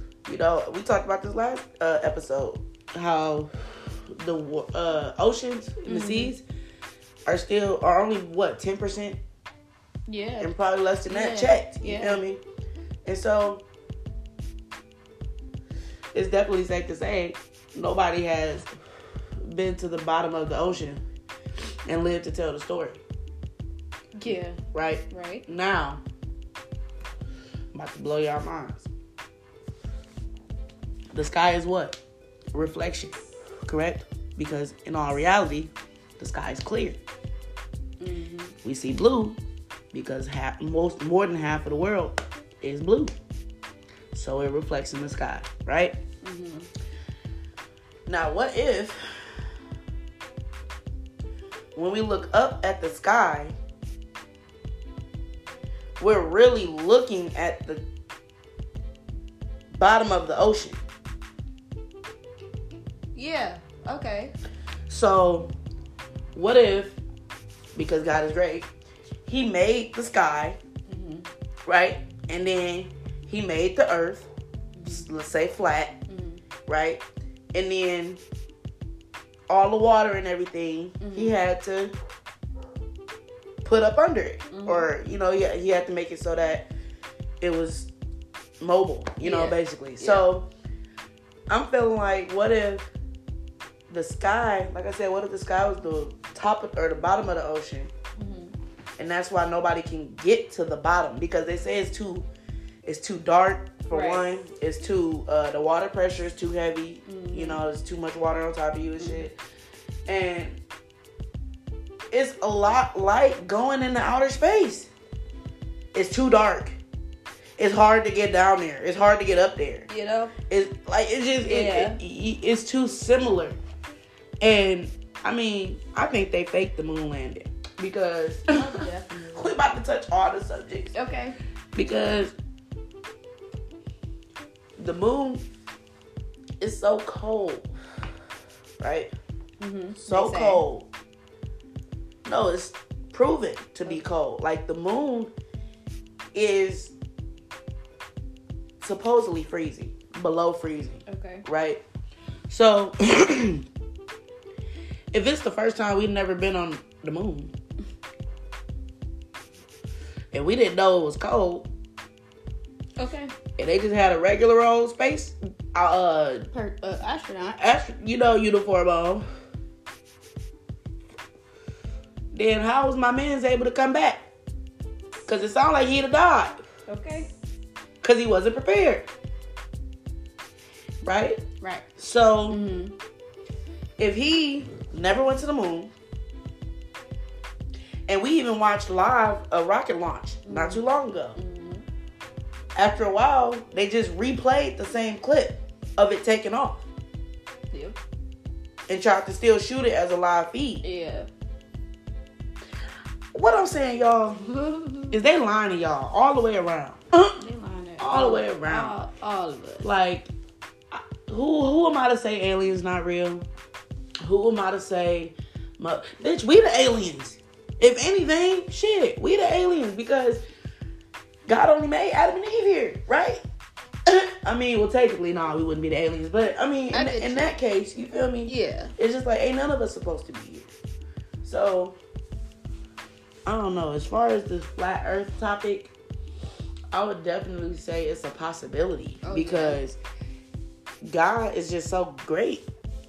you know, we talked about this last uh, episode how the uh, oceans and the Mhm. seas are still are only what ten percent Yeah. and probably less than that Yeah, checked. You yeah. feel me? And so it's definitely safe to say nobody has been to the bottom of the ocean and lived to tell the story. Yeah. Right? Right. Now, I'm about to blow y'all minds. The sky is what? Reflection. Correct? Because in all reality, the sky is clear. Hmm We see blue because half, most more than half of the world is blue. So it reflects in the sky, right? hmm Now, what if when we look up at the sky, we're really looking at the bottom of the ocean? Yeah. Okay. So, what if, because God is great, He made the sky, hmm right? And then He made the earth, let's say flat, hmm right? And then all the water and everything he Mhm. had to put up under it, Mhm. or you know, he, he had to make it so that it was mobile, you know, Yeah. basically. So I'm feeling like, what if the sky, like I said, what if the sky was the top of, or the bottom of the ocean, hmm and that's why nobody can get to the bottom because they say it's too, it's too dark for Right. one. It's too, uh, the water pressure is too heavy. Mhm. You know, there's too much water on top of you and shit. And it's a lot like going into outer space. It's too dark. It's hard to get down there. It's hard to get up there. You know. It's like it's just it- Yeah. it, it- it's too similar. And I mean, I think they faked the moon landing because Definitely. we about to touch all the subjects Okay. because the moon is so cold, right? Mm-hmm. So cold. No, it's proven to be cold. Like the moon is supposedly freezing, below freezing, Okay. right? So, if it's the first time we've never been on the moon, and we didn't know it was cold, Okay. and they just had a regular old space, uh, Per, uh, astronaut. astro- you know, uniform on, then how was my man's able to come back? Cause it sounded like he'd have died. Okay. Cause he wasn't prepared. Right? Right. So Mm-hmm. if he never went to the moon, and we even watched live a rocket launch not too long ago. Mm-hmm. After a while, they just replayed the same clip of it taking off Yep. and tried to still shoot it as a live feed. Yeah. What I'm saying, y'all, is they lying to y'all all the way around. They lying there. All the way around. All, all of it. like who who am I to say aliens not real? Who am I to say mu- bitch we the aliens. If anything, shit, we the aliens because God only made Adam and Eve here, right? I mean, well, technically, no, we wouldn't be the aliens, but I mean, I in, in that case, you feel me? Yeah. It's just like ain't none of us supposed to be here. So I don't know. As far as this flat Earth topic, I would definitely say it's a possibility Oh, yeah. because God is just so great.